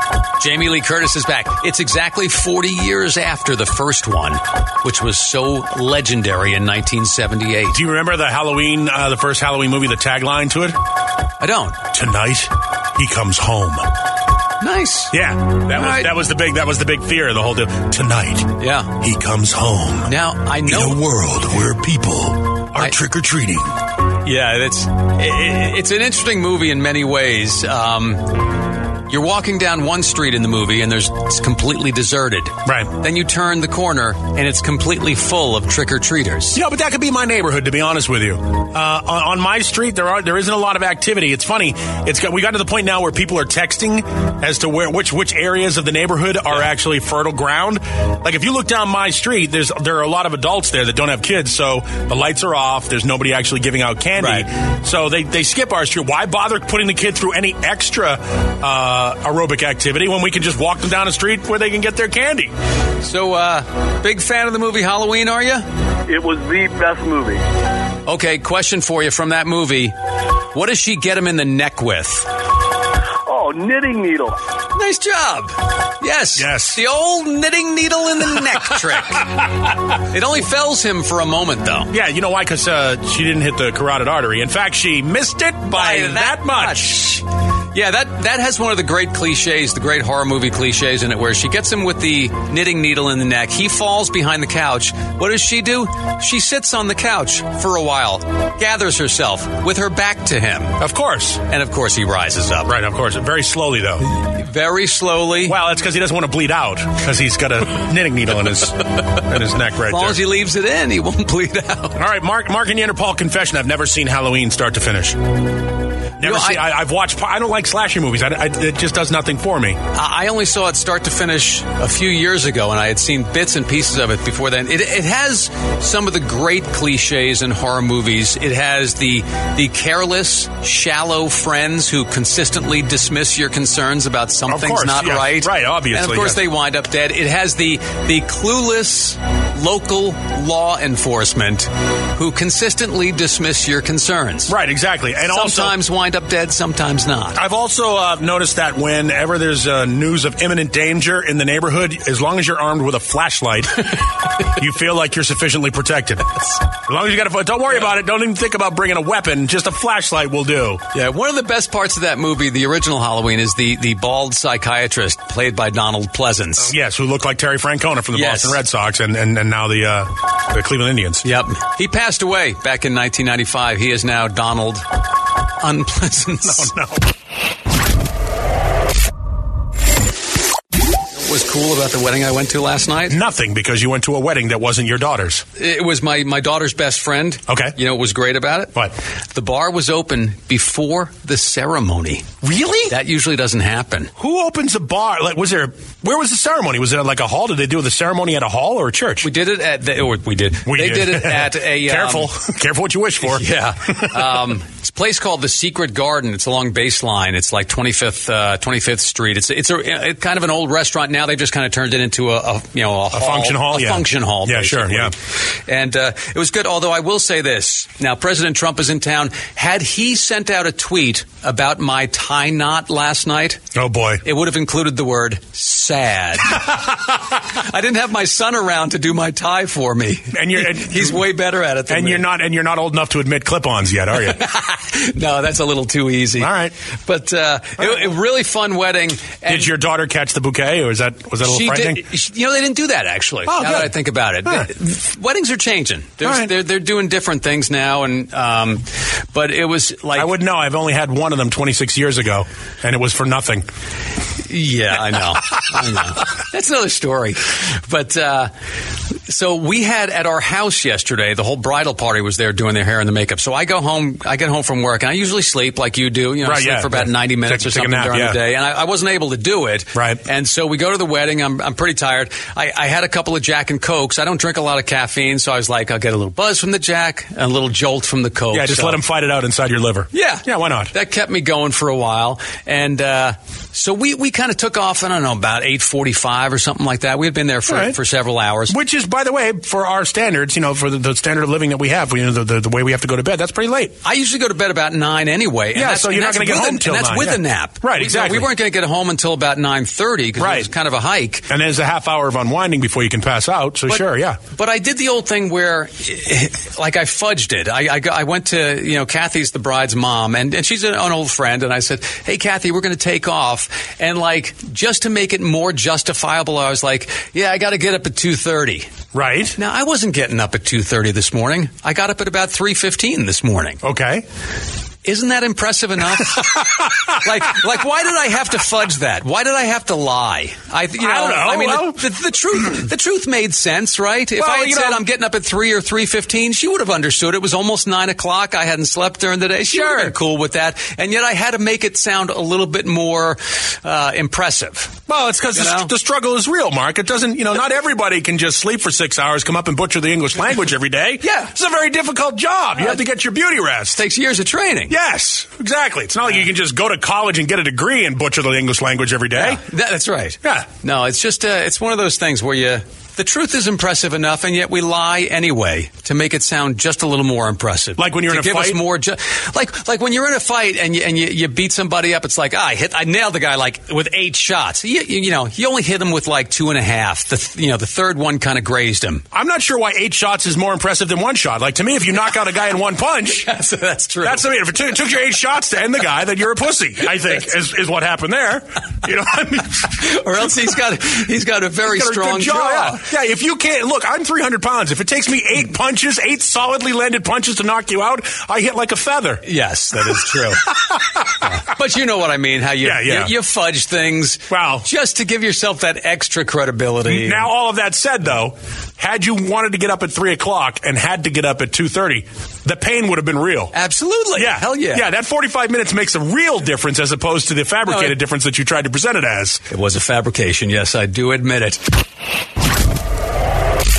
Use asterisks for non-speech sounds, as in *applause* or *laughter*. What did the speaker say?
Jamie Lee Curtis is back. It's exactly 40 years after the first one, which was so legendary in 1978. Do you remember the Halloween, uh, the first Halloween movie, the tagline to it? I don't. Tonight, he comes home. Nice. Yeah, that was Right. that was the big that was the big fear of the whole deal. Tonight, Yeah. he comes home. Now I In know. a world where people are I- trick or treating. Yeah, that's i- i- it's an interesting movie in many ways. Um, you're walking down one street in the movie, and there's it's completely deserted. Right. Then you turn the corner, and it's completely full of trick or treaters. You know, but that could be my neighborhood. To be honest with you, uh, on, on my street there are there isn't a lot of activity. It's funny. It's got, we got to the point now where people are texting as to where which which areas of the neighborhood are actually fertile ground. Like if you look down my street, there's there are a lot of adults there that don't have kids, so the lights are off. There's nobody actually giving out candy, Right. so they they skip our street. Why bother putting the kid through any extra uh, aerobic activity when we can just walk them down a street where they can get their candy? So, uh, big fan of the movie Halloween, are you? It was the best movie. Okay, question for you from that movie: What does she get him in the neck with? Oh, knitting needle. Nice job. Yes. Yes. The old knitting needle in the *laughs* neck trick. It only fells him for a moment, though. Yeah, you know why? Because uh, she didn't hit the carotid artery. In fact, she missed it by, that, much. Yeah, that that has one of the great cliches, the great horror movie cliches in it, where she gets him with the knitting needle in the neck. He falls behind the couch. What does she do? She sits on the couch for a while, gathers herself with her back to him, Of course. and of course he rises up Right, of course. Very slowly, though. very slowly. Well, that's because he doesn't want to bleed out because *laughs* he's got a knitting needle in his in his neck right As long there. as he leaves it in, he won't *laughs* bleed out. All right, Mark, Mark and Paul confession. I've never seen Halloween start to finish. Never know, seen. I- I, have watched. I don't like slasher movies. I, I- it just does nothing for me. I I only saw it start to finish a few years ago, and I had seen bits and pieces of it before then. It, it has some of the great cliches in horror movies. It has the the careless, shallow friends who consistently dismiss your concerns about something's course, not yes, right. right, obviously, And of course, yes. they wind up dead. It has the the clueless local law enforcement who consistently dismiss your concerns. Right, exactly. And also, sometimes wind up dead, sometimes not. I've also uh, noticed that whenever there's uh, news of imminent danger in the neighborhood, as long as you're armed with a *laughs* flashlight, you feel like you're sufficiently protected. As long as you got a, don't worry about it. Don't even think about bringing a weapon. Just a flashlight will do. Yeah, one of the best parts of that movie, the original Halloween, is the the bald psychiatrist played by Donald Pleasance. Yes, who looked like Terry Francona from the Yes. Boston Red Sox and and, and now the uh, the Cleveland Indians. Yep. He passed away back in 1995. He is now Donald *laughs* Unpleasance. Oh, No. What was cool about the wedding I went to last night? Nothing because you went to a wedding that wasn't your daughter's. It was my, my daughter's best friend. Okay. You know what was great about it? What? The bar was open before the ceremony. Really? That usually doesn't happen. Who opens a bar? Like, was there? Where was the ceremony? Was it at, like a hall? Did they do the ceremony at a hall or a church? We did it at the, or we did. We they did. it *laughs* at a um, careful, careful what you wish for. *laughs* Yeah. Um, it's a place called the Secret Garden. It's along Baseline. It's like 25th uh, 25th Street. It's it's a it's kind of an old restaurant now. They just kind of turned it into a, a you know a, hall, function hall, a yeah. function hall. Yeah, sure, basically. yeah. And uh, it was good. Although I will say this now, President Trump is in town. Had he sent out a tweet about my tie knot last night, Oh boy. it would have included the word *laughs* sad. I didn't have my son around to do my tie for me. And you're- and- he's way better at it than and me. you're not and you're not old enough to admit clip-ons *laughs* yet, are you? no, that's a little too easy. All right. but uh, It, it really fun wedding. And Did your daughter catch the bouquet, or is that was that a little she frightening? did, she- you know, they didn't do that actually. Oh, now good. that I think about it, All right. Th- weddings are changing. There's, All right. They're they're doing different things now, and um, but it was like I wouldn't know. I've only had one of them 26 years ago, and it was for nothing. Yeah, I know. I *laughs* know. That's another story. But uh, so we had at our house yesterday, the whole bridal party was there doing their hair and the makeup. So I go home, I get home from work, and I usually sleep like you do. You know, I Right, sleep yeah, for about yeah. 90 minutes Take- or take a something nap, during yeah. the day. And I, I wasn't able to do it. Right. And so we go to the wedding. I'm, I'm pretty tired. I, I had a couple of Jack and Cokes. I don't drink a lot of caffeine. So I was like, I'll get a little buzz from the Jack and a little jolt from the Coke. Yeah, just So- let them fight it out inside your liver. yeah. yeah. Why not? That kept me going for a while. And uh, So we, we kind of took off, I don't know, about 8.45 or something like that. We had been there for, All right. for several hours. Which is, by the way, for our standards, you know, for the, the standard of living that we have, you know, the, the, the way we have to go to bed, that's pretty late. I usually go to bed about nine anyway. And Yeah, that's- so you're and not that's gonna get with a- home till and that's nine, with yeah. a nap, Right, We- exactly. We weren't going to get home until about nine thirty because it was Right. kind of a hike. And there's a half hour of unwinding before you can pass out. So But- sure, yeah. But I did the old thing where, like, I fudged it. I, I, got- I went to, you know, Kathy's the bride's mom, and, and she's an, an old friend, and I said, hey, Kathy, we're going to take off. And, like, just to make it more justifiable, I was like, yeah, I got to get up at 2.30. Right. Now, I wasn't getting up at 2.30 this morning. I got up at about 3.15 this morning. Okay. Isn't that impressive *laughs* enough? like, like, why did I have to fudge that? Why did I have to lie? I, you know, I don't know. I mean, Well- the, the, the truth, the truth made sense, right? If Well, I had you said know- I'm getting up at three or three fifteen, she would have understood. It was almost nine o'clock. I hadn't slept during the day. She would have been cool with that. And yet, I had to make it sound a little bit more uh, impressive. Well, it's because You know? the, struggle is real, Mark. It doesn't, you know, not everybody can just sleep for six hours, come up and butcher the English language every day. *laughs* Yeah. It's a very difficult job. You have to get your beauty rest. takes years of training. Yes, exactly. It's not like you can just go to college and get a degree and butcher the English language every day. *laughs* That- that's right. Yeah. No, it's just uh, it's one of those things where you the truth is impressive enough, and yet we lie anyway to make it sound just a little more impressive. Like when you're to in a give us fight? more, ju- like like when you're in a fight and you, and you, you beat somebody up, it's like "Ah, I hit I nailed the guy like with eight shots. You, you, you know you only hit him with like two and a half. The th- you know the third one kind of grazed him. *laughs* I'm not sure why eight shots is more impressive than one shot. Like to me, if you knock out a guy in one *laughs* punch, That's that's true. That's I mean, if it took, it took you eight shots to end the guy, then you're a pussy. I think is, is what happened there. You know, I mean, or else he's got he's got a very he's got a strong good jaw. Yeah. yeah, if you can't look, I'm 300 pounds. If it takes me eight punches, eight solidly landed punches to knock you out, I hit like a feather. Yes, that is true. Yeah. *laughs* But you know what I mean, how you, Yeah, yeah. you you fudge things Wow. just to give yourself that extra credibility. Now, all of that said, though, had you wanted to get up at three o'clock and had to get up at two thirty, the pain would have been real. Absolutely. Yeah, Hell yeah. yeah. That forty-five minutes makes a real difference as opposed to the fabricated No, it- difference that you tried to present it as. It was a fabrication. Yes, I do admit it.